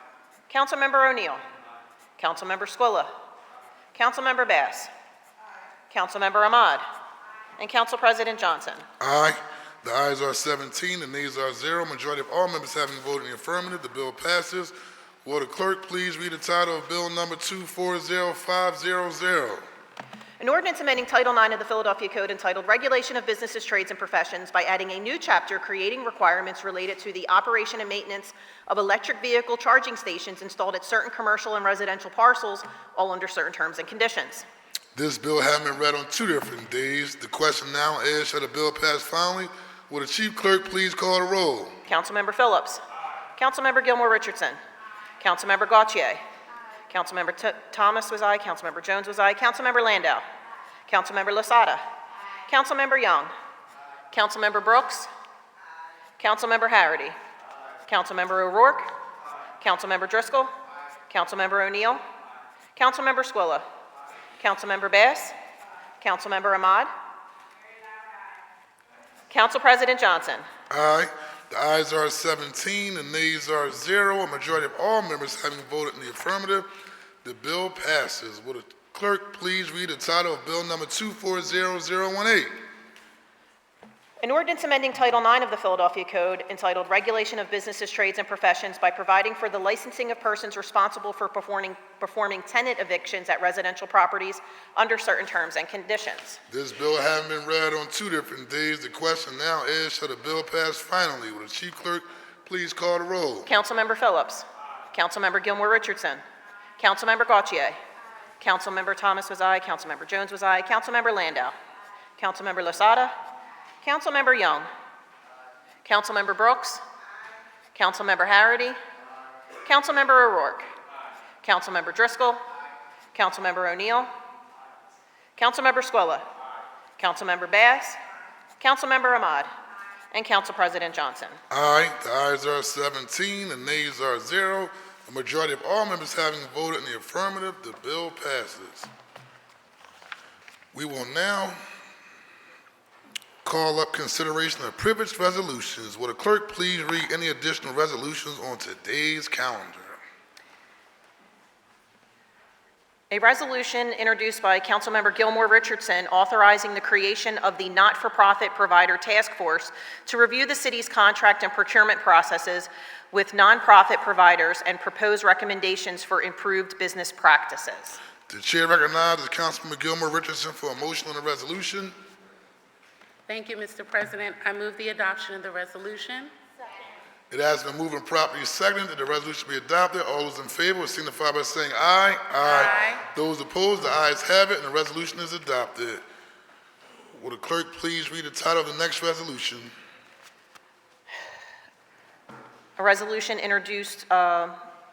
Councilmember O'Neill. Councilmember Squilla. Councilmember Bass. Councilmember Ahmad. And Council President Johnson. Aye. The ayes are 17, the nays are zero. Majority of all members having voted in the affirmative, the bill passes. Will the clerk please read the title of Bill Number 240500? An ordinance amending Title IX of the Philadelphia Code entitled Regulation of Businesses, Trades, and Professions by adding a new chapter creating requirements related to the operation and maintenance of electric vehicle charging stations installed at certain commercial and residential parcels, all under certain terms and conditions. This bill having been read on two different days, the question now is, shall the bill pass finally? Will the chief clerk please call the roll? Councilmember Phillips. Councilmember Gilmore Richardson. Councilmember Gautier. Councilmember T- Thomas was aye, Councilmember Jones was aye, Councilmember Landau. Councilmember Lasada. Councilmember Young. Councilmember Brooks. Councilmember Harity. Councilmember O'Rourke. Councilmember Driscoll. Councilmember O'Neill. Councilmember Squilla. Councilmember Bass. Councilmember Ahmad. Council President Johnson. Aye. The ayes are 17, the nays are zero. A majority of all members having voted in the affirmative, the bill passes. Will the clerk please read the title of Bill Number 240018? An ordinance amending Title IX of the Philadelphia Code entitled Regulation of Businesses, Trades, and Professions by providing for the licensing of persons responsible for performing, performing tenant evictions at residential properties under certain terms and conditions. This bill having been read on two different days, the question now is, shall the bill pass finally? Will the chief clerk please call the roll? Councilmember Phillips. Councilmember Gilmore Richardson. Councilmember Gautier. Councilmember Thomas was aye. Councilmember Jones was aye. Councilmember Landau. Councilmember Lasada. Councilmember Young. Councilmember Brooks. Councilmember Harity. Councilmember O'Rourke. Councilmember Driscoll. Councilmember O'Neill. Councilmember Squilla. Councilmember Bass. Councilmember Ahmad. And Council President Johnson. Aye. The ayes are 17, the nays are zero. A majority of all members having voted in the affirmative, the bill passes. We will now call up consideration of privileged resolutions. Will the clerk please read any additional resolutions on today's calendar? A resolution introduced by Councilmember Gilmore Richardson authorizing the creation of the Not-for-Profit Provider Task Force to review the city's contract and procurement processes with nonprofit providers and propose recommendations for improved business practices. The chair recognizes Councilman Gilmer Richardson for a motion on the resolution. Thank you, Mr. President. I move the adoption of the resolution. It has been moved and properly seconded that the resolution be adopted. All those in favor will signify by saying aye. Aye. Those opposed, the ayes have it, and the resolution is adopted. Will the clerk please read the title of the next resolution? A resolution introduced uh,